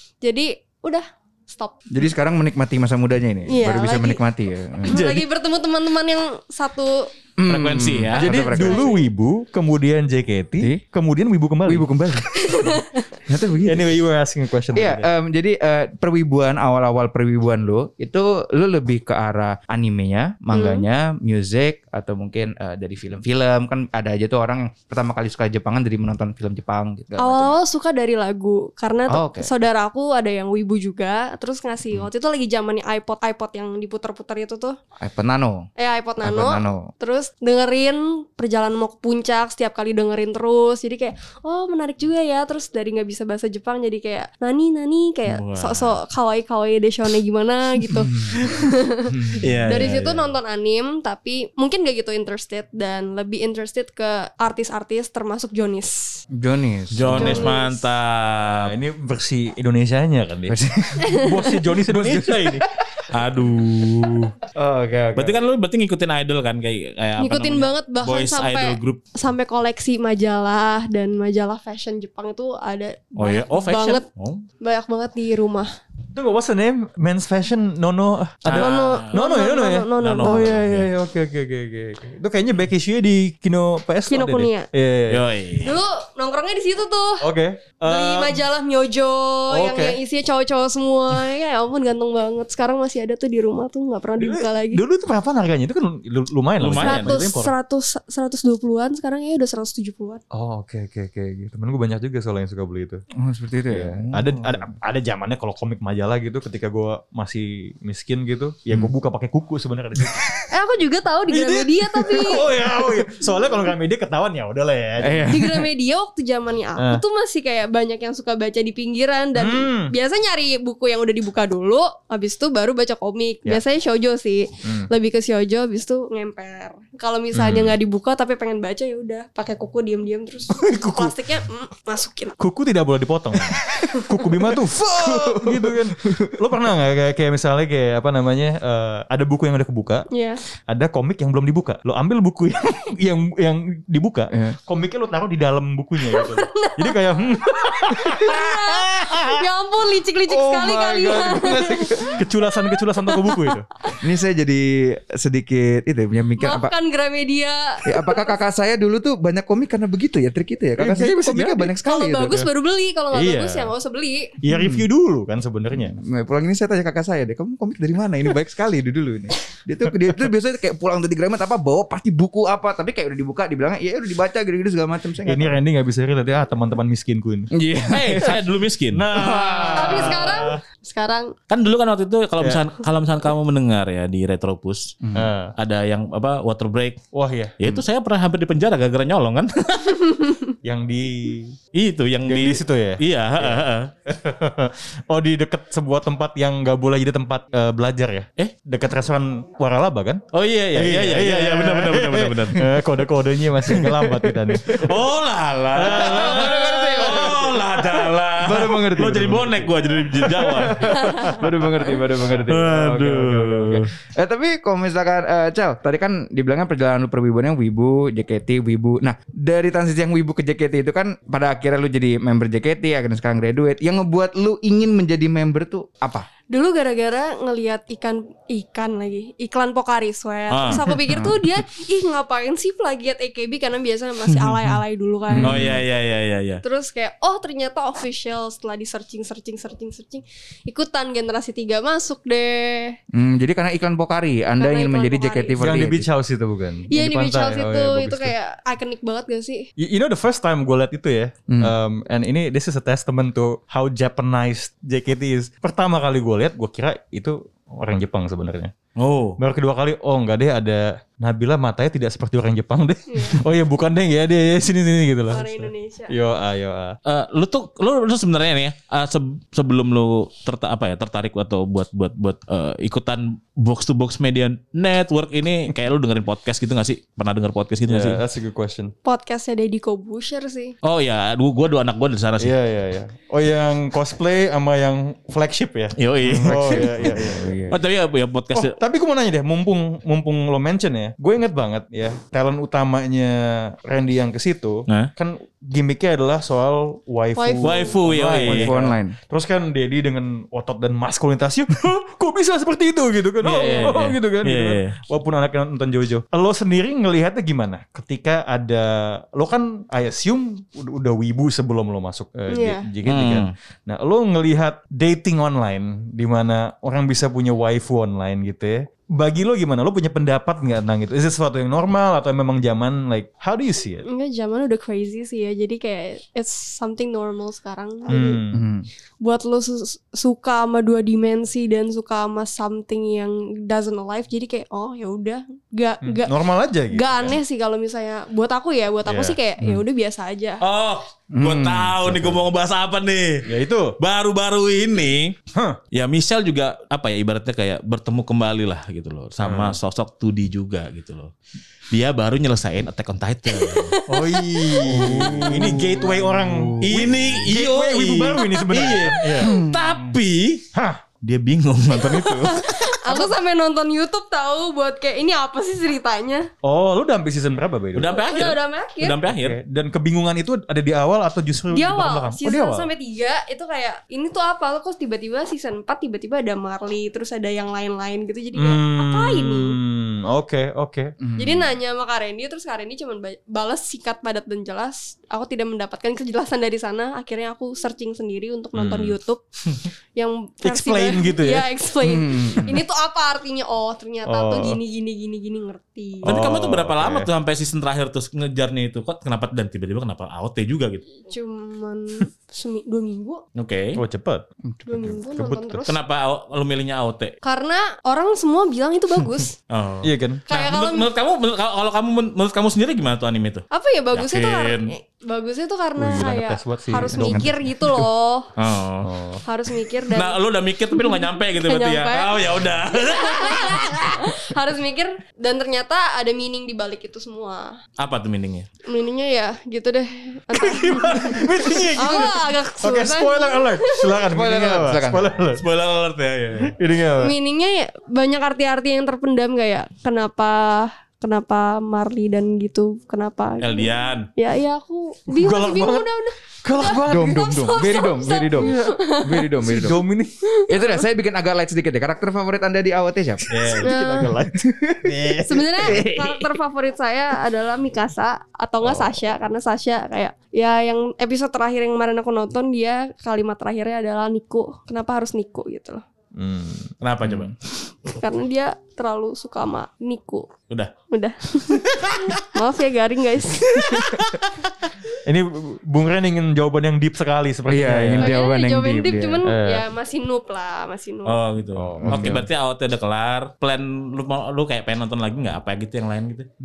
Jadi udah stop. Jadi sekarang menikmati masa mudanya ini, Iya, baru bisa lagi- menikmati ya. Lagi bertemu teman-teman yang satu frekuensi ya. Jadi Satu frekuensi. dulu Wibu, kemudian JKT, Di? kemudian Wibu kembali. Wibu kembali. Ternyata begitu. Anyway, you were asking a question. Iya, em, jadi eh, perwibuan awal-awal perwibuan lo itu lo lebih ke arah animenya, Hmm. mangganya, music atau mungkin eh, dari film-film kan ada aja tuh orang yang pertama kali suka Jepangan dari menonton film Jepang gitu. segala macam. Awal-awal suka dari lagu karena Oh, t- oke. saudara aku ada yang wibu juga, terus ngasih waktu itu lagi zamannya iPod iPod yang diputer-puter itu tuh, iPhone Nano. eh iPod Nano. iPhone Nano. Terus dengerin perjalanan mau ke puncak setiap kali dengerin terus, jadi kayak oh menarik juga ya. Terus dari nggak bisa bahasa Jepang jadi kayak nani nani kayak Wah. sok-sok kawaii kawaii deshone gimana gitu. Ya, Iya, dari iya, situ iya. nonton anim tapi mungkin gak gitu interested dan lebih interested ke artis-artis termasuk Jonis. Jonis. Jones Jones. Nah, mantap. ini versi Indonesianya kan dia. Bosnya Johnny Indonesia ini. Aduh. Oh, oke oke. Berarti kan lu berarti ngikutin idol kan kayak kayak apa ngikutin namanya? banget bahkan Boys sampai idol group. sampai koleksi majalah dan majalah fashion Jepang itu ada Oh iya? ya, oh fashion. banget Oh. banyak banget di rumah. Tunggu, what's the name? Men's Fashion Nono. Ada Ah. No, no, no, no, ya? no, no, No, no. no. Oh iya iya iya. oke oke oke oke. oke. Itu kayaknya back issue-nya di Kino PS tuh ada deh. Kinokuniya. Iya iya. iya. Yoi. Dulu nongkrongnya di situ tuh. Oke. Beli Eh, majalah Myojo yang, oke. yang isinya cowok-cowok semua. Ya ampun ganteng banget. Sekarang masih ada tuh di rumah tuh nggak pernah dibuka lagi. Dulu tuh berapa harganya? Itu kan lu- lumayan lah. Lumayan. Banyak 100 impor. 100 120-an sekarang ya udah 170-an. Oh oke oke oke. Temen gue banyak juga soalnya yang suka beli itu. Oh, seperti itu ya. Ada ada ada zamannya kalau komik majalah gitu ketika gue masih miskin gitu, ya gue buka pakai kuku sebenarnya. di situ. Eh aku juga tahu di Iya. Gramedia tapi oh ya, oh ya. Soalnya kalau nggak media ketahuan ya udah lah ya. Eh, iya. di Gramedia waktu zamannya aku tuh masih kayak banyak yang suka baca di pinggiran dan Eh. Hmm. biasa nyari buku yang udah dibuka dulu habis itu baru baca komik Ya. biasanya shoujo sih Hmm. lebih ke shoujo habis itu ngemper kalau misalnya nggak dibuka tapi pengen baca ya udah pakai kuku diam-diam terus plastiknya mm, masukin kuku tidak boleh dipotong. kuku Bima tuh fuck gitu kan. Lo pernah nggak kayak, kayak misalnya kayak apa namanya eh, ada buku yang udah kebuka, ya ada komik yang belum dibuka. Lo ambil buku yang yang yang dibuka, Iya. komiknya lo taruh di dalam bukunya gitu. Jadi kayak hmm, ya ampun licik-licik Oh Oh sekali kali ya keculasan-keculasan toko buku itu. Ini saya jadi sedikit itu ya, punya mikir apa maafkan Gramedia Ya, apakah kakak saya dulu tuh banyak komik karena begitu ya trik itu ya? Kakak Eh, saya bisa komiknya jadi. banyak kalau sekali gitu. itu. bagus baru beli kalau nggak ya, Iya. bagus ya nggak usah beli Ya review dulu kan sebenarnya. Nah, pulang ini saya tanya kakak saya deh, kamu komik dari mana? Ini baik sekali dia dulu ini. Dia tuh dia tuh biasanya kayak pulang dari Gramet apa bawa pasti buku apa, tapi kayak udah dibuka dibilangnya iya udah dibaca gitu-gitu segala macam. Saya Ini enggak. Randy nggak bisa relate ah teman-teman miskinku ini. Iya. Hey, saya dulu miskin. Nah. tapi Ah. sekarang sekarang Kan dulu kan waktu itu kalau Ya. misalkan kalau misalkan kamu mendengar ya di Retropus Eh, ada yang apa water break. wah ya, Ya itu saya pernah hampir di penjara gara-gara nyolong kan. yang di itu yang, yang di, di situ ya. Iya, heeh, heeh. oh di dekat sebuah tempat yang nggak boleh jadi tempat eh, belajar ya? Eh? dekat restoran waralaba kan? Oh iya iya iya iya iya, iya benar benar benar benar benar. Eh, Kode-kodenya masih agak lambat kita nih. Oh Ah, lala. Oh lala. Baru mengerti, Lo baru jadi bonek gua jadi jadi Jawa. baru mengerti, baru mengerti. Oke, oke, oke, oke. Aduh. Eh tapi kalau misalkan eh, Cel, tadi kan dibilangnya perjalanan lu perwibuannya Wibu, JKT, Wibu. Nah, dari transisi yang Wibu ke JKT itu kan pada akhirnya lu jadi member JKT, akhirnya sekarang graduate. Yang ngebuat lu ingin menjadi member tuh apa? Dulu gara-gara ngelihat ikan ikan lagi iklan Pokari Sweat. Ah. Terus aku pikir tuh dia ih ngapain sih plagiat AKB karena biasanya masih alay-alay dulu kan. Nah. Oh iya iya iya iya iya. Terus kayak oh ternyata official setelah di searching searching searching searching ikutan generasi 3 masuk deh. Hmm, jadi karena iklan Pokari, Anda Karena ingin iklan menjadi Pokari. JKT48. yang di beach house itu bukan? Iya Yang di Beach pantai. House itu Oh, iya, bagus itu tuh. kayak ikonik banget gak sih? You you know the first time gue liat itu ya, um, and ini this is a testament to how Japanized JKT is. Pertama kali gue liat, gue kira itu orang Jepang sebenarnya. Oh. Baru kedua kali, oh enggak deh ada Nabila matanya tidak seperti orang Jepang deh. oh iya bukan deh ya dia ya, sini sini gitu lah. Orang Indonesia. Yo ah yo ah. Eh, lu tuh lu, lu sebenarnya nih ya eh, se- sebelum lu terta apa ya tertarik atau buat buat buat eh, ikutan box to box media network ini kayak lu dengerin podcast gitu gak sih pernah denger podcast gitu gak sih Yeah, that's a good question. Podcastnya Deddy Kobusher sih. oh ya gua gua dua anak gua dari sana sih Iya iya iya. Oh yang cosplay sama yang flagship ya. Yoi. Oh iya iya iya. oh tapi ya, ya podcast Oh, tapi gue mau nanya deh, mumpung mumpung lo mention ya, gue inget banget ya talent utamanya Randy yang ke situ, Nah. kan gimmicknya adalah soal waifu. Waifu. Waifu ya. weh. Waifu online. Terus kan Dedi dengan otot dan maskulinitasnya, "Hah, kok bisa seperti itu gitu kan? Iya, iya, Oh, oh, iya. gitu kan? gitu Iya, kan. iya. Walaupun anaknya nonton Jojo. Lo sendiri ngelihatnya gimana? Ketika ada, lo kan I assume ud- udah wibu sebelum lo masuk eh, J- Iya. JKT Hmm. kan. Nah, lo ngelihat dating online, di mana orang bisa punya waifu online gitu ya. Bagi lo gimana? Lo punya pendapat nggak tentang itu? Is it sesuatu yang normal atau memang zaman like how do you see it? Enggak zaman udah crazy sih ya. Jadi kayak it's something normal sekarang. Jadi Hmm. Hmm. buat lo su- suka sama dua dimensi dan suka sama something yang doesn't alive. Jadi kayak oh ya udah, gak Hmm. gak Normal aja gitu. gak kan? aneh sih kalau misalnya buat aku ya, buat aku Iya. sih kayak ya udah biasa aja. Oh, gue Hmm. tahu nih gue mau ngebahas apa nih. Ya itu. Baru-baru ini, Huh. ya Michelle juga apa ya ibaratnya kayak bertemu kembali lah gitu loh, sama sosok 2D juga gitu loh. Dia baru nyelesain Attack on Titan. Oh ini gateway orang. ini iyo, gateway wibu baru ini Hmm. sebenarnya. Iya. tapi Hah. dia bingung nonton itu. Aku sampai nonton YouTube tahu buat kayak ini apa sih ceritanya? Oh, lu udah sampai season berapa, Bay? Udah sampai akhir. Udah udah sampai akhir. Udah sampai akhir. Oke, Dan kebingungan itu ada di awal atau justru di awal belakang? Oh, season sampai tiga itu kayak ini tuh apa kok tiba-tiba season 4 tiba-tiba ada Marley terus ada yang lain-lain gitu jadi kayak apa ini Hmm, Oke, oke. hmm. jadi nah, nanya sama Kak Randy terus Kak Randy cuma ba- balas sikat padat dan jelas aku tidak mendapatkan kejelasan dari sana akhirnya aku searching sendiri untuk nonton YouTube yang versi Hmm. Explain baru. gitu ya? Iya, Hmm. explain ini tuh apa artinya oh ternyata tuh Oh. gini gini gini gini ngerti Tapi kamu tuh berapa oke. lama tuh sampai season terakhir terus ngejarnya itu? Kok kenapa dan tiba-tiba kenapa AOT juga gitu? cuman semi- dua minggu Oke. Oh, cepet. dua minggu Kebut nonton tuh. terus Kenapa au- lu milihnya AOT? karena orang semua bilang itu bagus Oh. Iya kan? kayak Nah, kalau menurut, menurut kamu menurut- kalau kalau kamu men- menurut kamu sendiri gimana tuh anime itu? apa ya bagusnya tuh Yakin. karena bagusnya tuh karena Wih, gila, kayak ngetes banget sih. harus Aduh, mikir gitu loh Oh. Oh. harus mikir dan Nah, lu udah mikir tapi lu gak nyampe gitu Nggak berarti ya. nyampe. Oh, ya udah. harus mikir dan ternyata ada meaning di balik itu semua Apa tuh meaningnya? meaningnya ya gitu deh Entah- aku agak ya Oke, kesulitan spoiler alert. Silakan. Spoiler meaning-nya alert, apa? silakan. Spoiler alert. Spoiler alert ya. ya. Ini apa? meaningnya ya banyak arti-arti yang terpendam kayak kenapa kenapa Marley dan gitu kenapa Eldian. ya ya aku bingung Galak bingung banget. udah udah Galak banget. Dom, dom, dom. Stop, Very stop, dom, very dom. Very dom, very dom. Dom ini. Itu dah, saya bikin agak light sedikit deh. Karakter favorit Anda di AOT siapa? Nah, Agak light. Sebenarnya karakter favorit saya adalah Mikasa atau Oh. enggak Sasha karena Sasha kayak ya yang episode terakhir yang kemarin aku nonton dia kalimat terakhirnya adalah Niku. Kenapa harus Niku gitu loh. Hmm. Kenapa coba? Karena dia terlalu suka sama Niku. Udah. Udah. Maaf ya garing guys. Ini Bung Ren ingin jawaban yang deep sekali sepertinya. Iya, ya. ingin jawaban yang jawaban deep deep, dia. cuman Eh. ya masih noob lah, masih noob. Oh gitu. Oh, oke. Oke, berarti AOT udah kelar. Plan lu mau lu kayak pengen nonton lagi nggak? Apa gitu yang lain gitu?